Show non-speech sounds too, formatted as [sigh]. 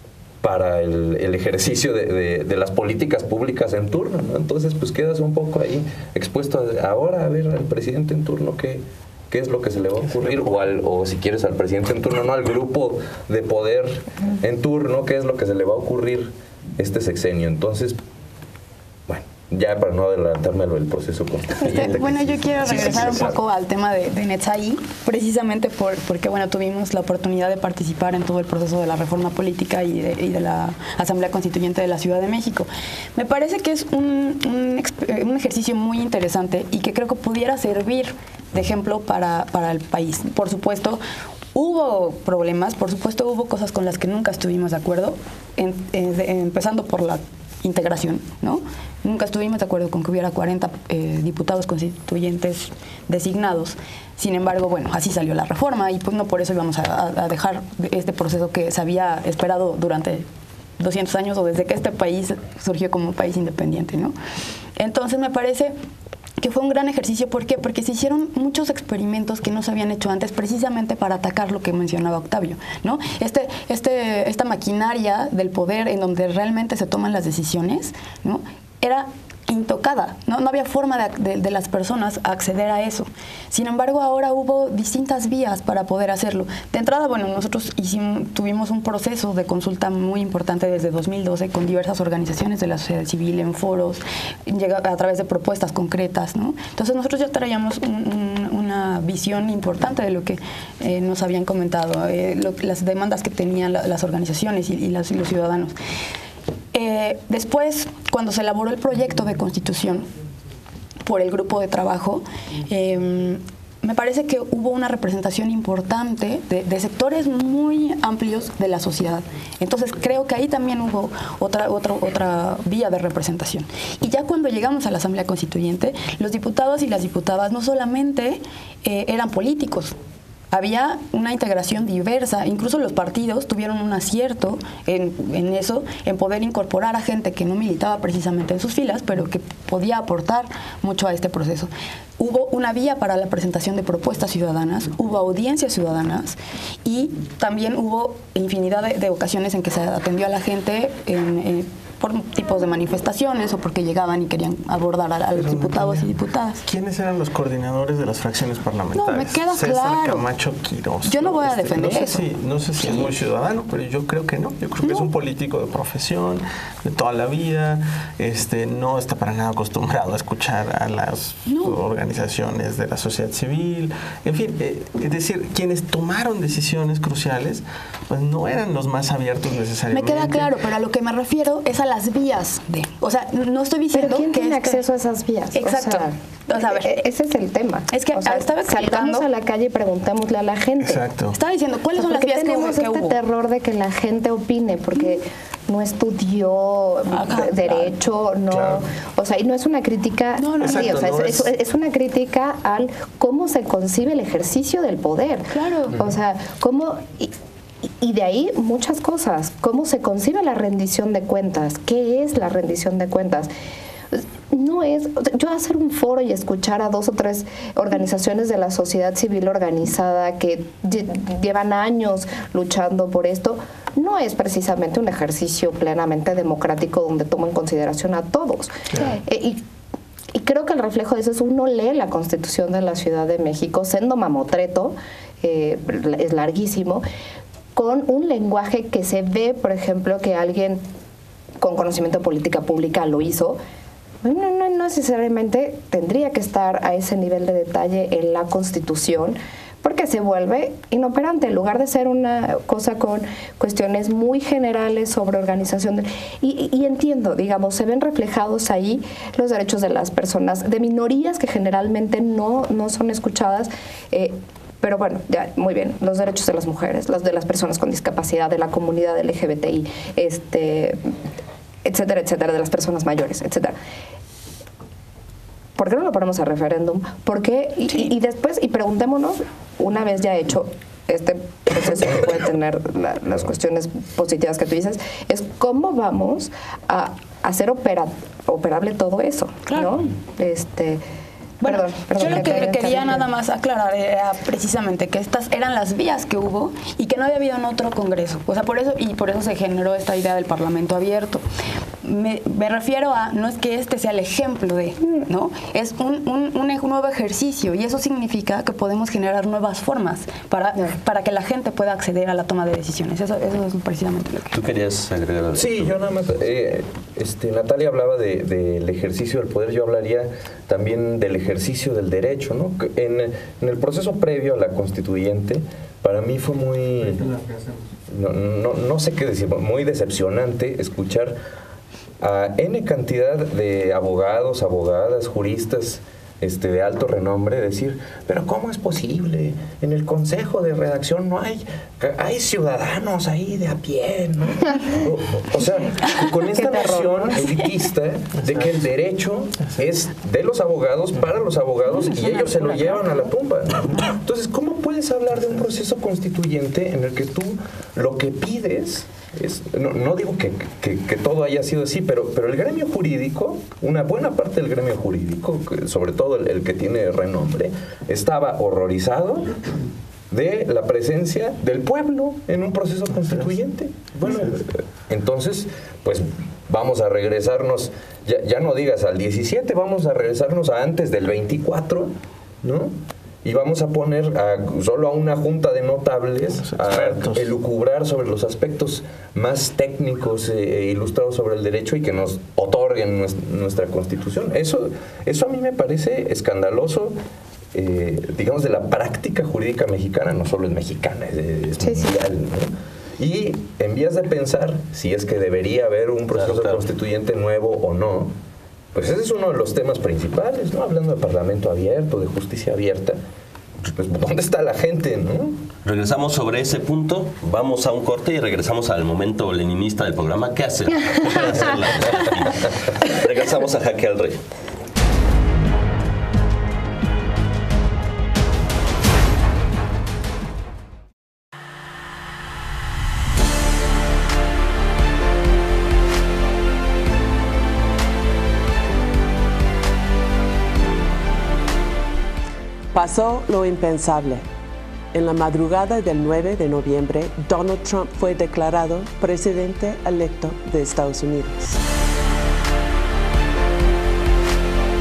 para el, ejercicio de, las políticas públicas en turno. Entonces, pues quedas un poco ahí expuesto a, ahora a ver al presidente en turno qué, qué es lo que se le va a ocurrir, o, al, o si quieres al presidente en turno, no al grupo de poder en turno, qué es lo que se le va a ocurrir este sexenio. Entonces, ya para no adelantarme del proceso constituyente. [laughs] bueno, yo quiero regresar un poco al tema de, de Netzaí, precisamente por, porque bueno, tuvimos la oportunidad de participar en todo el proceso de la reforma política y de, y de la Asamblea Constituyente de la Ciudad de México. Me parece que es un, un, un, ejercicio muy interesante y que creo que pudiera servir de ejemplo para, para el país. Por supuesto, Hubo problemas, por supuesto hubo cosas con las que nunca estuvimos de acuerdo, en, en, empezando por la integración, ¿no? Nunca estuvimos de acuerdo con que hubiera 40 eh, diputados constituyentes designados. Sin embargo, bueno, así salió la reforma y pues no por eso íbamos a, dejar este proceso que se había esperado durante 200 años o desde que este país surgió como país independiente, ¿no? Entonces me parece que fue un gran ejercicio. ¿Por qué? Porque se hicieron muchos experimentos que no se habían hecho antes precisamente para atacar lo que mencionaba Octavio, ¿no? Este, este, esta maquinaria del poder en donde realmente se toman las decisiones, ¿no? Era intocada, ¿no? no había forma de, de, las personas acceder a eso. Sin embargo, ahora hubo distintas vías para poder hacerlo. De entrada, bueno, nosotros hicimos, tuvimos un proceso de consulta muy importante desde 2012 con diversas organizaciones de la sociedad civil en foros, a través de propuestas concretas. ¿no? Entonces nosotros ya traíamos un, un, una visión importante de lo que eh, nos habían comentado, eh, lo, las demandas que tenían la, las organizaciones y, las, y los ciudadanos. Eh, después, cuando se elaboró el proyecto de constitución por el grupo de trabajo, eh, me parece que hubo una representación importante de, de, sectores muy amplios de la sociedad. Entonces creo que ahí también hubo otra, otra, otra vía de representación. Y ya cuando llegamos a la Asamblea Constituyente, los diputados y las diputadas no solamente eh, eran políticos, había una integración diversa, incluso los partidos tuvieron un acierto en, eso, en poder incorporar a gente que no militaba precisamente en sus filas, pero que podía aportar mucho a este proceso. Hubo una vía para la presentación de propuestas ciudadanas, hubo audiencias ciudadanas y también hubo infinidad de, ocasiones en que se atendió a la gente en, en por tipos de manifestaciones o porque llegaban y querían abordar a, a los diputados y diputadas. ¿Quiénes eran los coordinadores de las fracciones parlamentarias? No, me queda César claro. Camacho Quirós. Yo no voy a Este, defender no sé eso. Si, no sé si es muy ciudadano, pero yo creo que no. Yo creo que es un político de profesión, de toda la vida. Este, no está para nada acostumbrado a escuchar a las organizaciones de la sociedad civil. En fin, eh, es decir, quienes tomaron decisiones cruciales, pues no eran los más abiertos Me necesariamente. queda claro, pero a lo que me refiero es a las vías de. O sea, no estoy diciendo Pero ¿quién que tiene este- acceso a esas vías? O Exacto. sea, O sea, a ver, e- ese es el tema. Es que O sea, estaba salgamos a la calle y preguntémosle a la gente. Exacto. Estaba diciendo, ¿cuáles son ¿Por las vías que, tenemos este hubo? terror de que la gente opine? Porque no estudió Ajá, derecho, no, Claro. o sea, y no es una crítica, No, no, no. sí, o sea, Exacto, no es, es- es una crítica al cómo se concibe el ejercicio del poder. Claro. O sea, cómo y, y de ahí muchas cosas, cómo se concibe la rendición de cuentas, qué es la rendición de cuentas. No es, yo hacer un foro y escuchar a dos o tres organizaciones de la sociedad civil organizada que lle- llevan años luchando por esto, no es precisamente un ejercicio plenamente democrático donde toma en consideración a todos. Eh, y, y creo que el reflejo de eso es uno lee la constitución de la Ciudad de México, siendo mamotreto, eh, es larguísimo, con un lenguaje que se ve, por ejemplo, que alguien con conocimiento de política pública lo hizo, no, no, necesariamente tendría que estar a ese nivel de detalle en la Constitución, porque se vuelve inoperante, en lugar de ser una cosa con cuestiones muy generales sobre organización. de- y- y entiendo, digamos, se ven reflejados ahí los derechos de las personas, de minorías que generalmente no, no son escuchadas. eh, pero bueno, ya, muy bien, los derechos de las mujeres, los de las personas con discapacidad, de la comunidad LGBTI, este, etcétera, etcétera, de las personas mayores, etcétera. ¿Por qué no lo ponemos a referéndum? ¿Por qué? Y, y- y después, y preguntémonos, una vez ya hecho este proceso que puede tener la- las cuestiones positivas que tú dices, es cómo vamos a hacer opera, operable todo eso, Claro. ¿no? Este, Bueno, perdón, perdón, yo lo que quería nada más aclarar era precisamente que estas eran las vías que hubo y que no había habido en otro congreso. O sea, por eso y por eso se generó esta idea del Parlamento abierto. Me, me refiero a no es que este sea el ejemplo de, ¿no? Es un, un- nuevo ejercicio y eso significa que podemos generar nuevas formas para, para que la gente pueda acceder a la toma de decisiones. Eso, eso es precisamente lo que ¿Tú querías agregar algo? Sí, yo nada más. eh, este, Natalia hablaba de- del ejercicio del poder, yo hablaría también del ejercicio del derecho, ¿no? En, en el proceso previo a la constituyente, para mí fue muy. No, no, no sé qué decir, muy decepcionante escuchar a N cantidad de abogados, abogadas, juristas este, de alto renombre decir, pero ¿cómo es posible? En el consejo de redacción no hay, hay ciudadanos ahí de a pie, ¿no? [laughs] O, o sea, con esta noción elitista de que el derecho es de los abogados para los abogados y ellos se lo llevan a la tumba. Entonces, ¿cómo puedes hablar de un proceso constituyente en el que tú lo que pides es, no, no digo que, que- que todo haya sido así, pero, pero el gremio jurídico, una buena parte del gremio jurídico, sobre todo el, el que tiene renombre, estaba horrorizado de la presencia del pueblo en un proceso constituyente. Bueno, entonces, pues vamos a regresarnos, ya, ya no digas al 17, vamos a regresarnos a antes del 24, ¿no? Y vamos a poner a- solo a una junta de notables a elucubrar sobre los aspectos más técnicos e ilustrados sobre el derecho y que nos otorguen nues- nuestra constitución. Eso, eso a mí me parece escandaloso, eh, digamos, de la práctica jurídica mexicana, no solo es mexicana, es, es Sí, sí. mundial. ¿no? Y en vías de pensar si es que debería haber un proceso Claro, claro. constituyente nuevo o no, pues ese es uno de los temas principales, ¿no? Hablando de parlamento abierto, de justicia abierta. Pues, ¿dónde está la gente, no? Regresamos sobre ese punto, vamos a un corte y regresamos al momento leninista del programa. ¿Qué hacer? ¿Qué [laughs] gente? Regresamos a Jaque al Rey. Pasó lo impensable. En la madrugada del 9 de noviembre, Donald Trump fue declarado presidente electo de Estados Unidos.